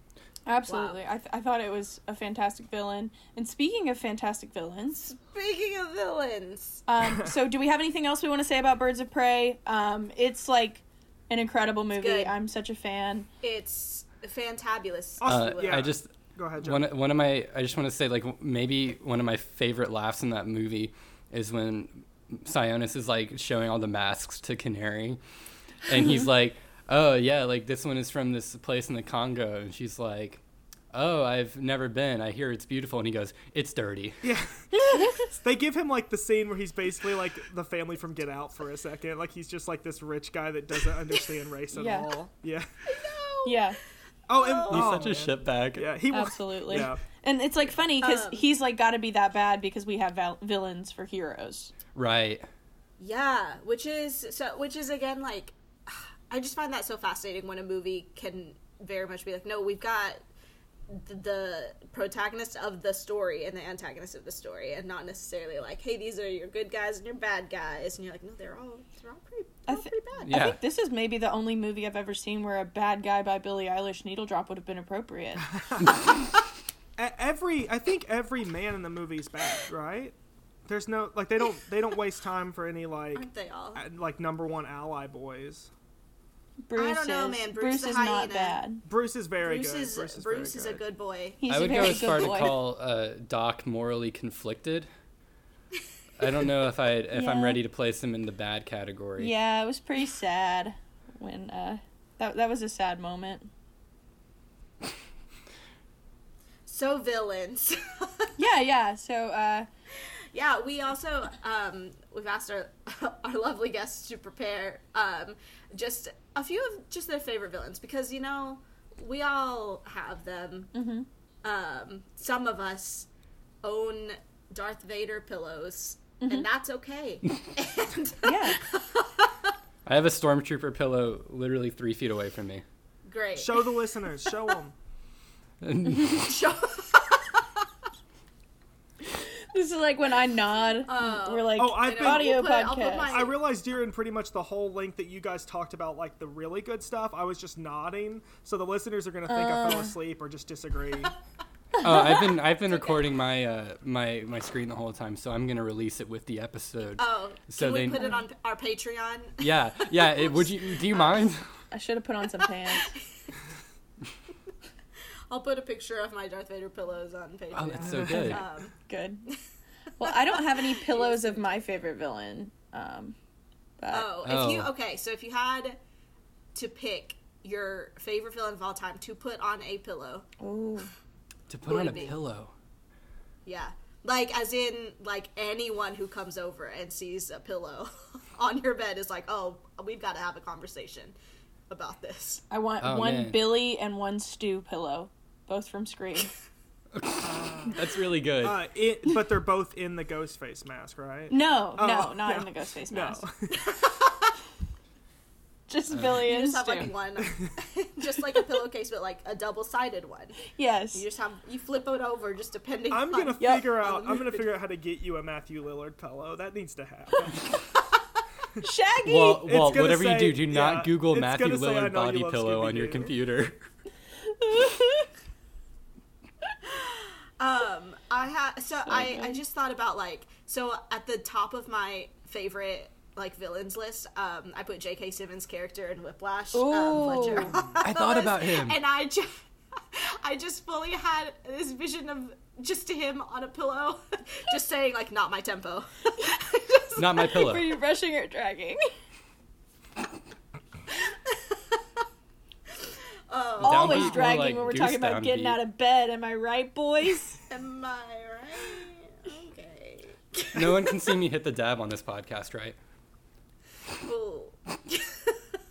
Absolutely. I, th- I thought it was a fantastic villain. And speaking of fantastic villains, Speaking of villains, um, so do we have anything else we want to say about Birds of Prey? Um, it's like an incredible movie. good. I'm such a fan. it's fantabulous. Also- if you will. Yeah. Uh, I just Go ahead, John. one one of my I just want to say like w- maybe one of my favorite laughs in that movie is when Sionis is like showing all the masks to Canary, and he's like, "Oh yeah, like this one is from this place in the Congo," and she's like. Oh, I've never been. I hear it's beautiful. And he goes, It's dirty. Yeah. they give him like the scene where he's basically like the family from Get Out for a second. Like he's just like this rich guy that doesn't understand race at Yeah. all. Yeah. Yeah, Oh, and He's oh, such a man. shitbag. Yeah, he was. absolutely. Yeah. And it's like funny because Um, he's like got to be that bad because we have val- villains for heroes. Right. Yeah, which is so which is again like I just find that so fascinating when a movie can very much be like, no, we've got the, the protagonist of the story and the antagonist of the story, and not necessarily like, hey, these are your good guys and your bad guys, and you're like, no, they're all they're all pretty, they're I all Oh, thi- pretty bad. I Yeah. think this is maybe the only movie I've ever seen where a bad guy by Billie Eilish needle drop would have been appropriate. E- Every I think every man in the movie's bad, right? There's no like they don't they don't waste time for any like Aren't they all? a- like number one ally boys. Bruce don't know, is, man. Bruce Bruce, the is not hyena. bad. Bruce is very Bruce good. is Bruce is, Bruce very is a good boy. He's I would a go very as far good boy. to call uh, Doc morally conflicted. I don't know if I if I'm Yeah. ready to place him in the bad category. Yeah, it was pretty sad when uh that that was a sad moment. So villains. Yeah, yeah. So uh Yeah, we also um, we've asked our our lovely guests to prepare um, just a few of just their favorite villains because you know we all have them. Mhm. Um, some of us own Darth Vader pillows, Mm-hmm. and that's okay. and yeah. I have a stormtrooper pillow literally three feet away from me. great. Show the listeners, show them. Show- this is like when I nod. Oh. we're like Oh, I've know, been audio we'll put- I'll put podcast. mine- I realized during pretty much the whole link that you guys talked about, like the really good stuff. I was just nodding, so the listeners are gonna think I Uh. fell asleep or just disagree. Oh, I've been I've been recording my uh, my my screen the whole time, so I'm gonna release it with the episode. oh, So can we they- put it on our Patreon? Yeah, yeah. It, would you do you mind? I should have put on some pants. I'll put a picture of my Darth Vader pillows on Patreon. Oh, that's so good. um, Good. Well, I don't have any pillows of my favorite villain. Um but Oh, if you Oh. okay, so if you had to pick your favorite villain of all time to put on a pillow, Ooh. To put on a would be? pillow. yeah, like as in like anyone who comes over and sees a pillow on your bed is like, oh, we've got to have a conversation about this. I want Oh, one man. Billy and one Stew pillow, both from Scream. That's really good. Uh, it, but they're both in the ghost face mask, right? No, Oh, no, not no, in the Ghostface No. mask. Uh, Just Billy You and just have Stew. like one, just like a pillowcase, but like a double-sided one. yes. You just have you flip it over, just depending. I'm on- gonna Yep. figure out. I'm gonna Unlimited. figure out how to get you a Matthew Lillard pillow. That needs to happen. Shaggy. well, it's well gonna whatever say- you do, do not yeah, Google it's Matthew gonna say, "I know you Lillard body love pillow on your Scooby-Doo." computer. Um, I ha so I I just thought about like so at the top of my favorite like villains list, um, I put J.K. Simmons' character in Whiplash, um, Ooh. Fletcher. on I thought the about list, him. and I just I just fully had this vision of just him on a pillow, just saying like not my tempo. Just- Not my Were pillow. you brushing or dragging? Downbeat, Always more dragging like when we're goose talking about getting downbeat. out of bed. Am I right, boys? Am I right? Okay. No one can see me hit the dab on this podcast, right? Ooh.